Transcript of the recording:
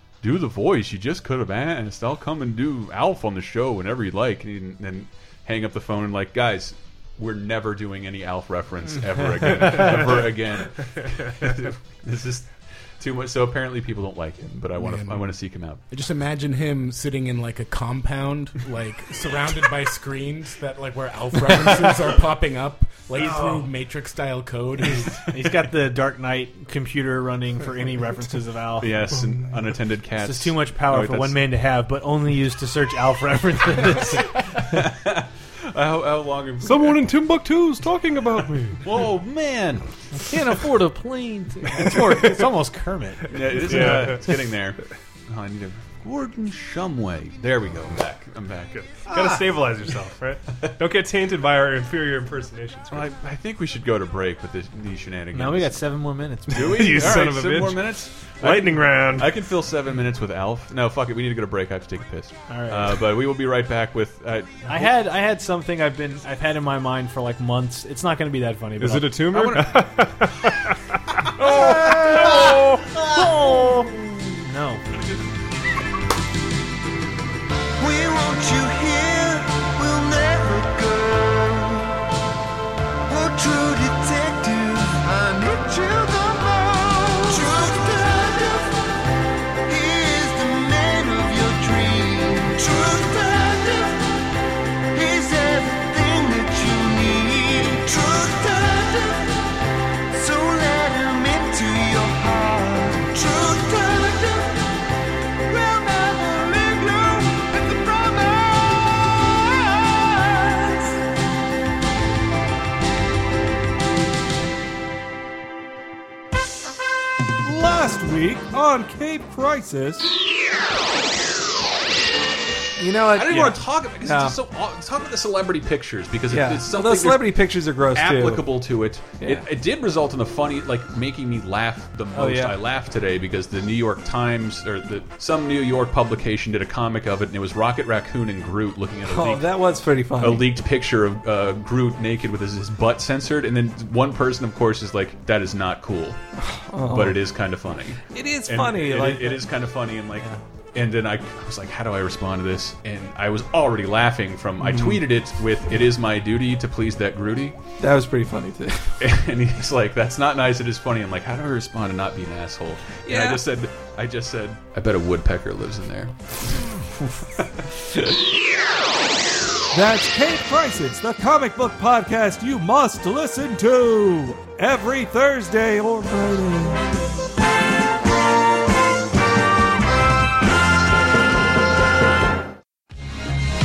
do the voice, you just could have asked. I'll come and do Alf on the show whenever you'd like." And then hang up the phone and like, guys. We're never doing any Alf reference ever again. ever again. this is too much. So apparently people don't like him, but I want Man. to. I want to seek him out. I just imagine him sitting in like a compound, like surrounded by screens that like where Alf references are popping up, like Oh. through Matrix style code. He's- He's got the Dark Knight computer running for any references of Alf. Yes, Oh and unattended cats. This is too much power Oh, wait, for one that's- man to have, but only used to search Alf references. How, how long? Have we- Someone in Timbuktu's talking about me. Whoa, man! Can't afford a plane. It's, more, it's almost Kermit. Yeah, it is, uh, Yeah. it's getting there. Oh, I need a Gordon Shumway. There we go. I'm back. I'm back. Good. Gotta Ah. stabilize yourself, right? Don't get tainted by our inferior impersonations. Well, I, I think we should go to break with this, these shenanigans. Now we got seven more minutes. Do we? You All son right, of a seven more bitch. minutes. Lightning round. I can fill seven minutes with Alf. No, fuck it. We need to go to break. I have to take a piss. All right. Uh, but we will be right back with. Uh, I had I had something I've been I've had in my mind for like months. It's not going to be that funny. But Is it I'll- a tumor? no? We want you here, we'll never go. Oh, true detective, I need you the most. True detective, he is the man of your dream. True detective, he's everything that you need. True detective, so let him into your heart. True detective. Last week on Cape Crisis. You know what? I didn't want to talk about because No. it's just so. aw- Talk about the celebrity pictures because it- Yeah. it's Well, something. those celebrity pictures are gross too. applicable to it. it. Yeah. Oh, It did result in the funny, like making me laugh the most. yeah. I laughed today because the New York Times or the some New York publication did a comic of it, and it was Rocket Raccoon and Groot looking at a Oh, leaked, that was pretty funny. a Oh. leaked picture of uh, Groot naked with his, his butt censored, and then one person, of course, is like, "That Oh. is not cool," but it is kind of funny. It is And funny. it- like it is kind of funny, and like. And then I, I was like, how do I respond to this? And I was already laughing from, I Mm-hmm. tweeted it with, it is my duty to please that Grudy. That was pretty funny too. And he's like, that's not nice, it is funny. I'm like, how do I respond to not be an asshole? And I just said, I just said, I bet a woodpecker lives in there. That's Kate Price's the comic book podcast you must listen to every Thursday or Friday.